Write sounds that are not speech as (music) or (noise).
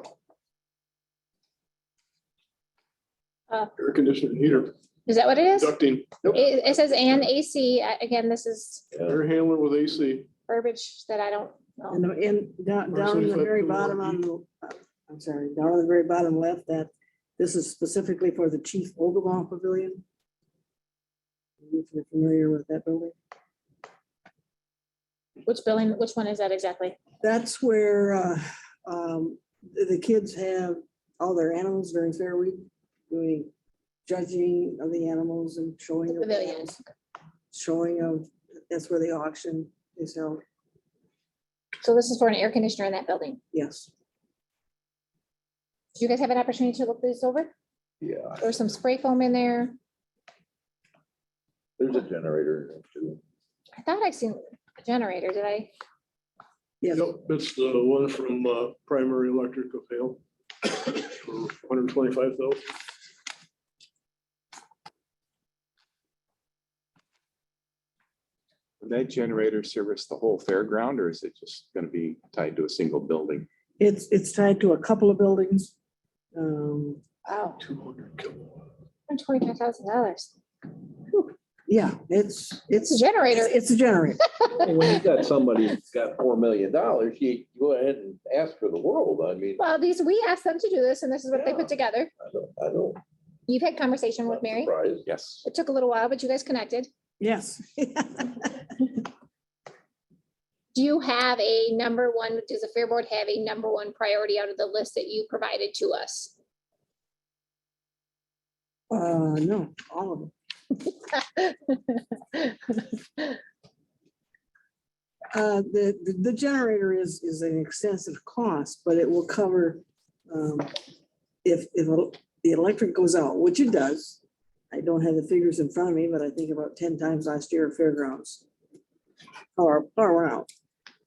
air conditioner heater, Is that what it is? ducting, Yep. It, it says and AC, I- uh, again, this is air handler with AC. verbiage that I don't know. And, the- and down, Verse down in the 25 very through bottom on the, uh, I'm sorry, down on the very bottom left, that this is specifically for the Chief Ogumah Pavilion. If you're familiar with that building, Which billing, which one is that exactly? that's where, uh, um, the, the kids have all their animals during fair week, doing judging of the animals and showing. The of pavilion. animals, Showing of, that's where the auction is held, So this is for an air conditioner in that building. yes. Did you guys have an opportunity to look this over? Yeah, There's some spray foam in there. there's a generator. in I thought I seen a generator, did I? Yes. Yep, that's the one from uh, Primary Electric of Hale. Hundred twenty-five thousand. Would that generator service the whole fairground or is it just gonna be tied to a single building? It's, it's tied to a couple of buildings. Um, Oh, Two hundred kilowatt. twenty-five thousand dollars. yeah, it's, It's a it's, generator. it's a generator. too. When you got somebody that's got four million dollars, you go ahead and ask for the world. I mean, Well, these, we asked them to do this and this is what they Yeah. put together. I don't, I don't. You've had conversation with I'm Mary. surprised. Yes. It took a little while, but you guys connected. Yes. (laughs) Do you have a number one, does the Fair Board have a number one priority out of the list that you provided to us? Uh, no, all of them. Uh, the, the- the generator is, is an extensive cost, but it will cover, um, if, if el- the electric goes out, which it does. I don't have the figures in front of me, but I think about ten times last year at fairgrounds. Or, or out.